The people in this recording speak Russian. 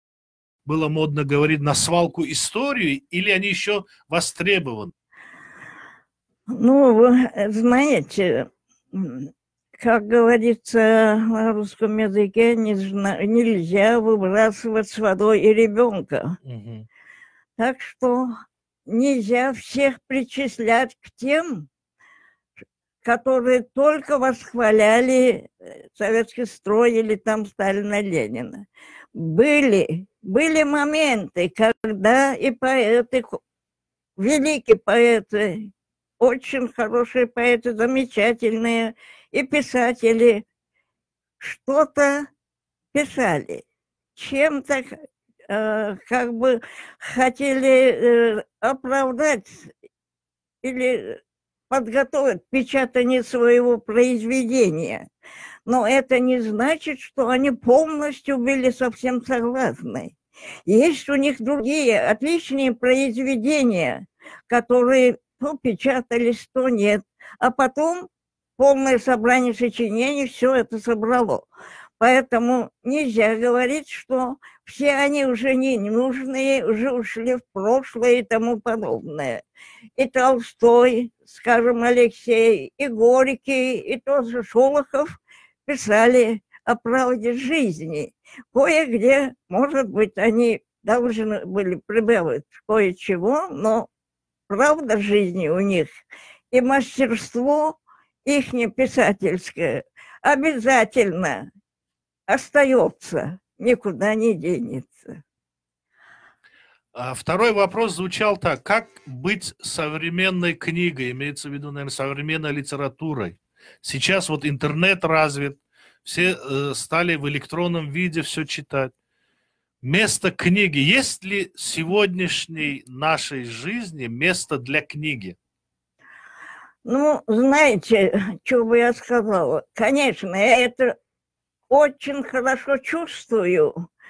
было модно говорить, на свалку истории, или они еще востребованы? Ну, вы знаете, как говорится на русском языке, нельзя выбрасывать с водой и ребенка. Угу. Так что нельзя всех причислять к тем, которые только восхваляли э, советский строй или там Сталина Ленина. Были, были моменты, когда и поэты, великие поэты, очень хорошие поэты, замечательные, и писатели что-то писали, чем-то э, как бы хотели э, оправдать или подготовить печатание своего произведения. Но это не значит, что они полностью были совсем согласны. Есть у них другие отличные произведения, которые то печатались, то нет. А потом полное собрание сочинений все это собрало. Поэтому нельзя говорить, что все они уже не нужные, уже ушли в прошлое и тому подобное. И Толстой, скажем, Алексей, и Горький, и тот же Шолохов писали о правде жизни. Кое-где, может быть, они должны были прибавить кое-чего, но правда жизни у них и мастерство их писательское обязательно остается, никуда не денется. А второй вопрос звучал так. Как быть современной книгой, имеется в виду, наверное, современной литературой? Сейчас вот интернет развит, все э, стали в электронном виде все читать. Место книги. Есть ли в сегодняшней нашей жизни место для книги? Ну, знаете, что бы я сказала? Конечно, я это очень хорошо чувствую,